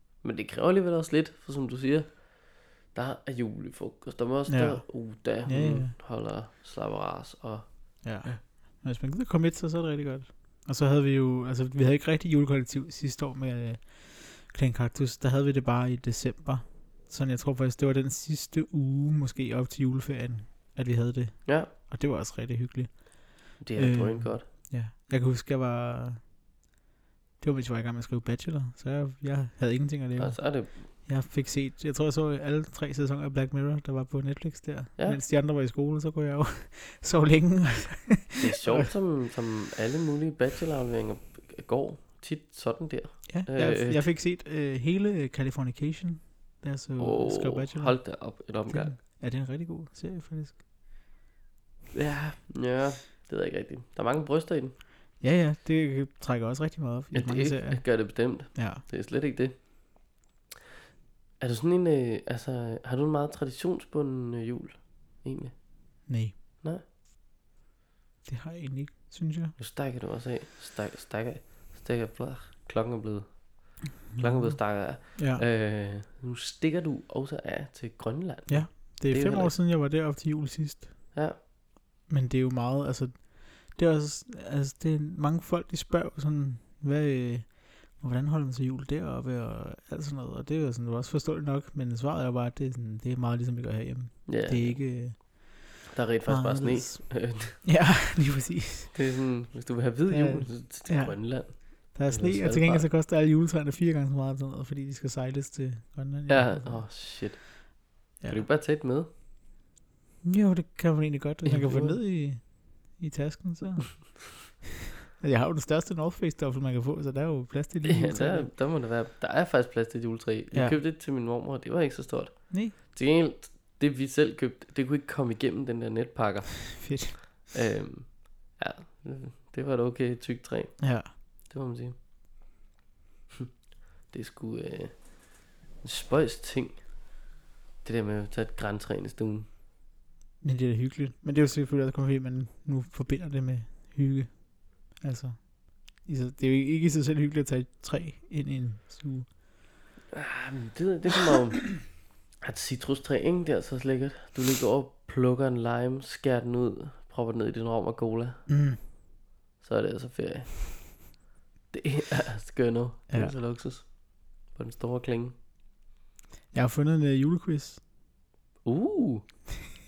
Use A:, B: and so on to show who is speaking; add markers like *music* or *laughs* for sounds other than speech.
A: Men det kræver alligevel også lidt, for som du siger, der er julefrokost, der må også
B: Ja.
A: der, uh, der hun
B: Ja,
A: ja,
B: ja.
A: holder slapper ras, og
B: ja. Men hvis man gider komme et, så, så er det rigtig godt. Og så havde vi jo, altså vi havde ikke rigtig julekollektiv sidste år med øh, Clan Cactus, der havde vi det bare i december. Sådan jeg tror faktisk, det var den sidste uge måske op til juleferien, at vi havde det.
A: ja,
B: Og det var også rigtig hyggeligt.
A: det er
B: Øh.
A: øh. godt.
B: Ja. Jeg kan huske, jeg var... Det var, hvis jeg var i gang med at skrive bachelor, så jeg, jeg havde ingenting at lave.
A: Og så er det,
B: Jeg fik set, jeg tror, jeg så alle tre sæsoner af Black Mirror, der var på Netflix der.
A: Ja.
B: Ja. Mens de andre var i skole, så kunne jeg jo *laughs* sove længe.
A: det er sjovt, som, som alle mulige bachelorafleveringer går tit sådan der.
B: Ja, jeg,
A: Øh.
B: jeg fik set øh, hele Californication, da jeg så oh, skrev
A: Åh,
B: bachelor.
A: hold da op, et
B: det,
A: omgang.
B: ja, det er en rigtig god serie, faktisk.
A: Ja, ja, det ved jeg ikke rigtigt. Der er mange bryster i den.
B: Ja, ja, det trækker også rigtig meget op i
A: Ja,
B: mange
A: det
B: serier.
A: ikke, gør det bestemt.
B: Ja.
A: Det er slet ikke det. Er du sådan en, øh, altså, har du en meget traditionsbunden øh, jul, egentlig?
B: Nej.
A: Nej.
B: Det har jeg egentlig ikke, synes jeg.
A: Nu stakker du også af. Stak, stakker, stakker, flak. Klokken er blevet, klokken er blevet stakket af.
B: Mhm. Ja.
A: Øh, nu stikker du også af til Grønland.
B: Det er,
A: Det er
B: det er fem
A: heller
B: år
A: ikke-
B: siden, jeg var deroppe til jul sidst.
A: Ja.
B: Men det er jo meget, altså... Det er også, altså, det er mange folk, de spørger jo sådan, hvad, øh, hvordan holder man sig jul deroppe, og alt sådan noget. Og det er jo sådan, det var også forståeligt nok, men svaret er jo bare, at det er, sådan, det er meget ligesom, vi gør herhjemme.
A: Ja,
B: Ja. Det er ikke... Øh,
A: der er rent faktisk bare sne.
B: anderledes. *laughs* Ja, lige præcis.
A: *laughs* det er sådan, hvis du vil have hvid
B: Ja.
A: jul, så til til
B: Ja.
A: Grønland.
B: Der er
A: Eller
B: sne, og til
A: Svalbard.
B: gengæld så koster alle juletræerne fire gange så meget, og sådan noget, fordi de skal sejles til Grønland. Altså,
A: Ja, åh oh, shit.
B: ja.
A: Kan du ikke bare tage det med?
B: Jo, det kan man egentlig godt, hvis
A: Ja,
B: man kan
A: det
B: få det
A: var-
B: ned i, i tasken, *laughs* så... jeg har jo den største North Face duffel, man kan få, så der er jo plads til det.
A: Ja, der, der, må der være. Der er faktisk plads til et juletræ. Jeg
B: Ja.
A: købte det til min mormor, og det var ikke så stort.
B: Nej,
A: Til gengæld, det vi selv købte, det kunne ikke komme igennem den der netpakker.
B: *laughs* fedt.
A: Øhm, ja, det var et okay tyk træ.
B: Ja.
A: Det må man sige. Hm. Det er sgu øh, en spøjs ting. Det der med at tage et græntræ ind i stuen.
B: Men det er da hyggeligt. Men det er jo selvfølgelig også fordi, man nu forbinder det med hygge. Altså, i sig- det er jo ikke i sig selv hyggeligt at tage et træ ind i en stue.
A: Ah, men det, det kommer jo... At citrustræ, ikke? Det er altså også lækkert. Du ligger over, plukker en lime, skærer den ud, propper den ned i din rom og cola.
B: Mm.
A: Så er det altså ferie. *laughs* Det er skønt. Det er
B: Ja.
A: ja. så luksus. På den store klinge.
B: Jeg har fundet en øh, julequiz,
A: Uh!